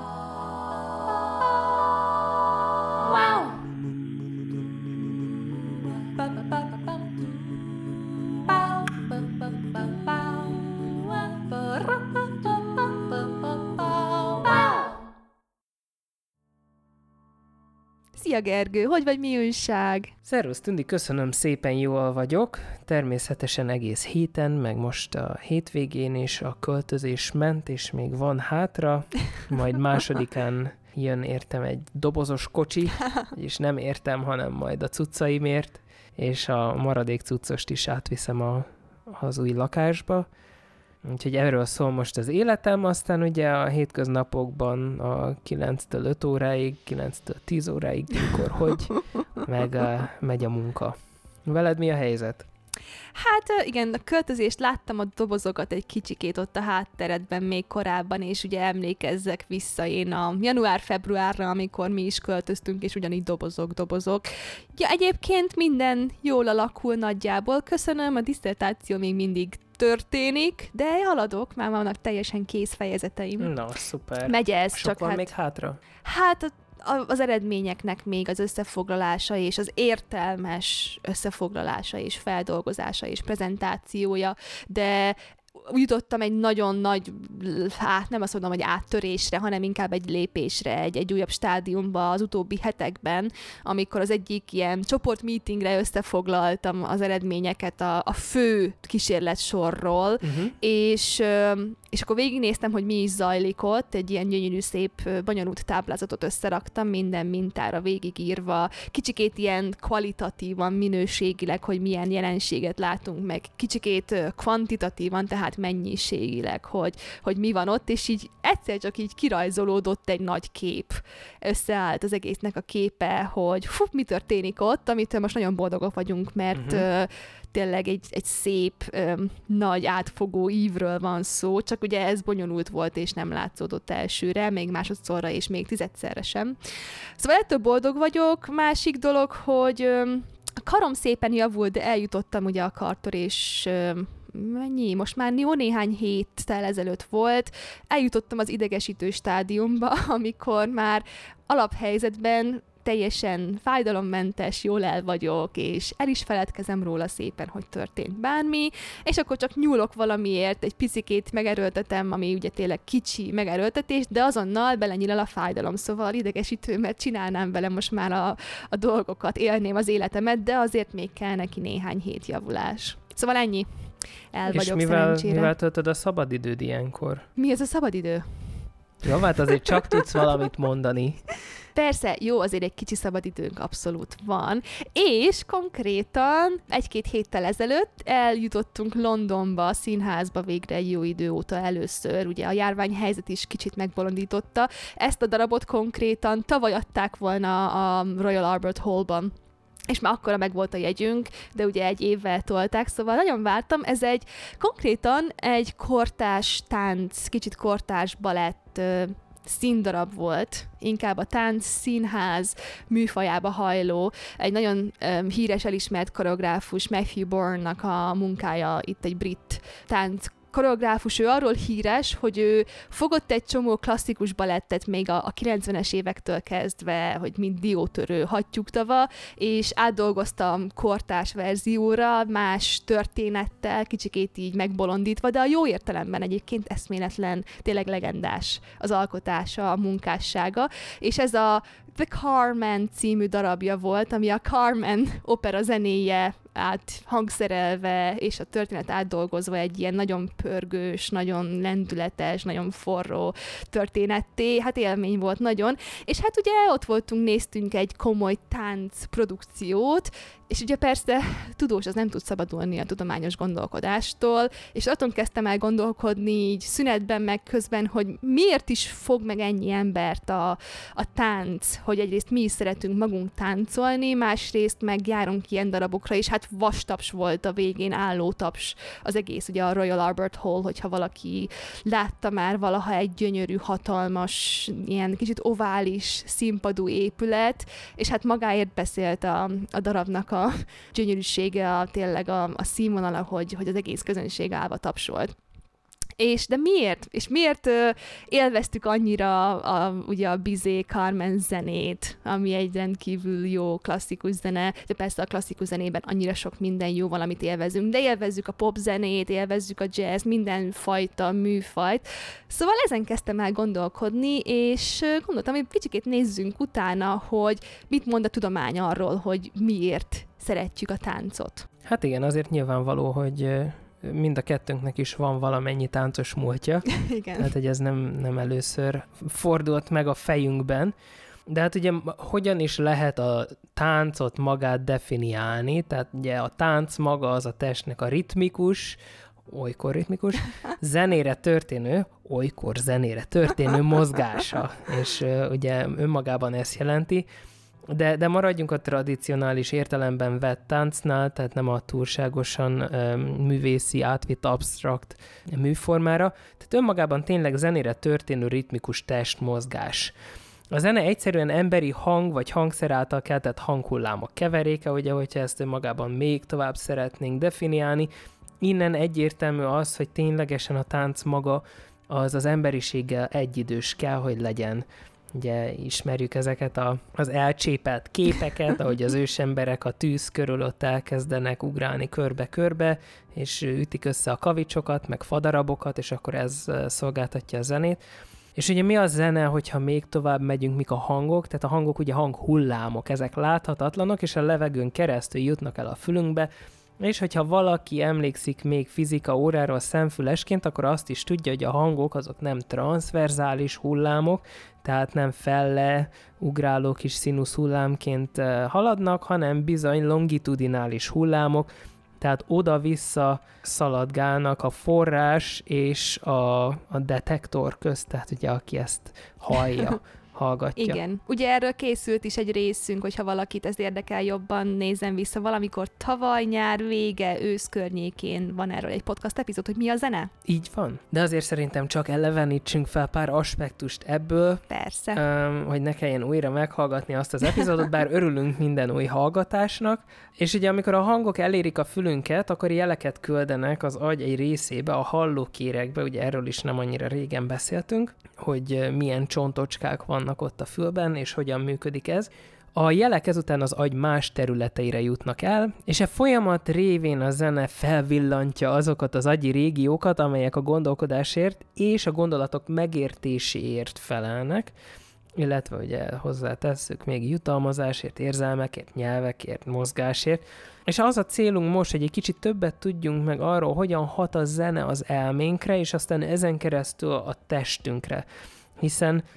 Szia Gergő, hogy vagy mi újság? Szervusz Tündi, köszönöm szépen, jól vagyok. Természetesen egész héten, meg most a hétvégén is a költözés ment, és még van hátra, majd másodikán jön értem egy dobozos kocsi, és nem értem, hanem majd a cuccaimért, és a maradék cuccost is átviszem a, az új lakásba. Úgyhogy erről szól most az életem, aztán ugye a hétköznapokban a 9-től 5 óráig, 9-től 10 óráig, mikor hogy, meg uh, megy a munka. Veled mi a helyzet? Hát igen, a költözést láttam a dobozokat egy kicsikét ott a hátteredben még korábban, és ugye emlékezzek vissza én a január-februárra, amikor mi is költöztünk, és ugyanígy dobozok, dobozok. Ja, egyébként minden jól alakul nagyjából, köszönöm, a diszertáció még mindig történik, de haladok, már vannak teljesen kész fejezeteim. Na, szuper. Megy ez, Sok csak van hát... még hátra? Hát az eredményeknek még az összefoglalása és az értelmes összefoglalása és feldolgozása és prezentációja, de jutottam egy nagyon nagy, hát nem azt mondom, hogy áttörésre, hanem inkább egy lépésre, egy, egy újabb stádiumba az utóbbi hetekben, amikor az egyik ilyen csoportmeetingre összefoglaltam az eredményeket a, a fő kísérletsorról, uh-huh. és és akkor végignéztem, hogy mi is zajlik ott, egy ilyen gyönyörű, szép, bonyolult táblázatot összeraktam, minden mintára végigírva, kicsikét ilyen kvalitatívan, minőségileg, hogy milyen jelenséget látunk meg, kicsikét kvantitatívan, tehát mennyiségileg, hogy, hogy mi van ott, és így egyszer csak így kirajzolódott egy nagy kép. Összeállt az egésznek a képe, hogy fú, mi történik ott, amitől most nagyon boldogok vagyunk, mert uh-huh tényleg egy, egy szép, nagy átfogó ívről van szó, csak ugye ez bonyolult volt, és nem látszódott elsőre, még másodszorra, és még tizedszerre sem. Szóval ettől boldog vagyok. Másik dolog, hogy a karom szépen javult, de eljutottam ugye a kartor, és mennyi, most már jó néhány héttel ezelőtt volt, eljutottam az idegesítő stádiumba, amikor már alaphelyzetben teljesen fájdalommentes, jól el vagyok, és el is feledkezem róla szépen, hogy történt bármi, és akkor csak nyúlok valamiért, egy picikét megerőltetem, ami ugye tényleg kicsi megerőltetés, de azonnal belenyilal a fájdalom, szóval idegesítő, mert csinálnám vele most már a, a dolgokat, élném az életemet, de azért még kell neki néhány hét javulás. Szóval ennyi. El és vagyok mivel, szerencsére. mivel töltöd a szabadidőd ilyenkor? Mi ez a szabadidő? Jó, hát azért csak tudsz valamit mondani. Persze, jó, azért egy kicsi szabadidőnk abszolút van, és konkrétan egy-két héttel ezelőtt eljutottunk Londonba, a színházba végre egy jó idő óta először, ugye a járványhelyzet is kicsit megbolondította. Ezt a darabot konkrétan tavaly adták volna a Royal Albert Hallban és már akkora meg volt a jegyünk, de ugye egy évvel tolták, szóval nagyon vártam. Ez egy konkrétan egy kortás tánc, kicsit kortás balett színdarab volt, inkább a tánc színház műfajába hajló, egy nagyon um, híres, elismert koreográfus Matthew Bourne-nak a munkája, itt egy brit tánc koreográfus, ő arról híres, hogy ő fogott egy csomó klasszikus balettet még a, a 90-es évektől kezdve, hogy mint diótörő hattyúktava, és átdolgoztam kortás verzióra, más történettel, kicsikét így megbolondítva, de a jó értelemben egyébként eszméletlen, tényleg legendás az alkotása, a munkássága, és ez a The Carmen című darabja volt, ami a Carmen opera zenéje át hangszerelve, és a történet átdolgozva egy ilyen nagyon pörgős, nagyon lendületes, nagyon forró történetté. Hát élmény volt nagyon. És hát ugye ott voltunk, néztünk egy komoly tánc produkciót, és ugye persze tudós az nem tud szabadulni a tudományos gondolkodástól, és attól kezdtem el gondolkodni így szünetben meg közben, hogy miért is fog meg ennyi embert a, a tánc, hogy egyrészt mi is szeretünk magunk táncolni, másrészt meg járunk ilyen darabokra, és hát vastaps volt a végén, álló taps az egész, ugye a Royal Albert Hall, hogyha valaki látta már valaha egy gyönyörű, hatalmas, ilyen kicsit ovális színpadú épület, és hát magáért beszélt a, a darabnak a gyönyörűsége, a, tényleg a, a színvonala, hogy, hogy az egész közönség állva tapsolt. És de miért? És miért élveztük annyira a, ugye a Bizé Carmen zenét, ami egy rendkívül jó klasszikus zene, de persze a klasszikus zenében annyira sok minden jó van, amit élvezünk, de élvezzük a pop zenét, élvezzük a jazz, minden fajta műfajt. Szóval ezen kezdtem el gondolkodni, és gondoltam, hogy kicsikét nézzünk utána, hogy mit mond a tudomány arról, hogy miért szeretjük a táncot. Hát igen, azért nyilvánvaló, hogy mind a kettőnknek is van valamennyi táncos múltja. Igen. Hát, hogy ez nem, nem először fordult meg a fejünkben. De hát ugye hogyan is lehet a táncot magát definiálni? Tehát ugye a tánc maga az a testnek a ritmikus, olykor ritmikus, zenére történő, olykor zenére történő mozgása. És uh, ugye önmagában ezt jelenti. De, de maradjunk a tradicionális értelemben vett táncnál, tehát nem a túlságosan um, művészi, átvitt, absztrakt műformára. Tehát önmagában tényleg zenére történő ritmikus testmozgás. A zene egyszerűen emberi hang vagy hangszer által keltett hanghullámok keveréke, ugye, hogyha ezt önmagában még tovább szeretnénk definiálni. Innen egyértelmű az, hogy ténylegesen a tánc maga az az emberiséggel egyidős kell, hogy legyen. Ugye ismerjük ezeket a, az elcsépelt képeket, ahogy az ősemberek a tűz körül ott elkezdenek ugrálni körbe-körbe, és ütik össze a kavicsokat, meg fadarabokat, és akkor ez szolgáltatja a zenét. És ugye mi a zene, hogyha még tovább megyünk, mik a hangok? Tehát a hangok ugye hanghullámok, ezek láthatatlanok, és a levegőn keresztül jutnak el a fülünkbe, és hogyha valaki emlékszik még fizika óráról szemfülesként, akkor azt is tudja, hogy a hangok azok nem transzverzális hullámok, tehát nem felle ugráló kis színusz hullámként haladnak, hanem bizony longitudinális hullámok, tehát oda-vissza szaladgálnak a forrás és a, a detektor közt, tehát ugye aki ezt hallja. hallgatja. Igen. Ugye erről készült is egy részünk, hogyha valakit ez érdekel jobban, nézzen vissza. Valamikor tavaly nyár vége, ősz környékén van erről egy podcast epizód, hogy mi a zene? Így van. De azért szerintem csak elevenítsünk fel pár aspektust ebből. Persze. Um, hogy ne kelljen újra meghallgatni azt az epizódot, bár örülünk minden új hallgatásnak. És ugye amikor a hangok elérik a fülünket, akkor jeleket küldenek az agy egy részébe, a hallókérekbe, ugye erről is nem annyira régen beszéltünk, hogy milyen csontocskák vannak ott a fülben, és hogyan működik ez. A jelek ezután az agy más területeire jutnak el, és e folyamat révén a zene felvillantja azokat az agyi régiókat, amelyek a gondolkodásért és a gondolatok megértéséért felelnek, illetve ugye hozzátesszük még jutalmazásért, érzelmekért, nyelvekért, mozgásért. És az a célunk most, hogy egy kicsit többet tudjunk meg arról, hogyan hat a zene az elménkre, és aztán ezen keresztül a testünkre. Hiszen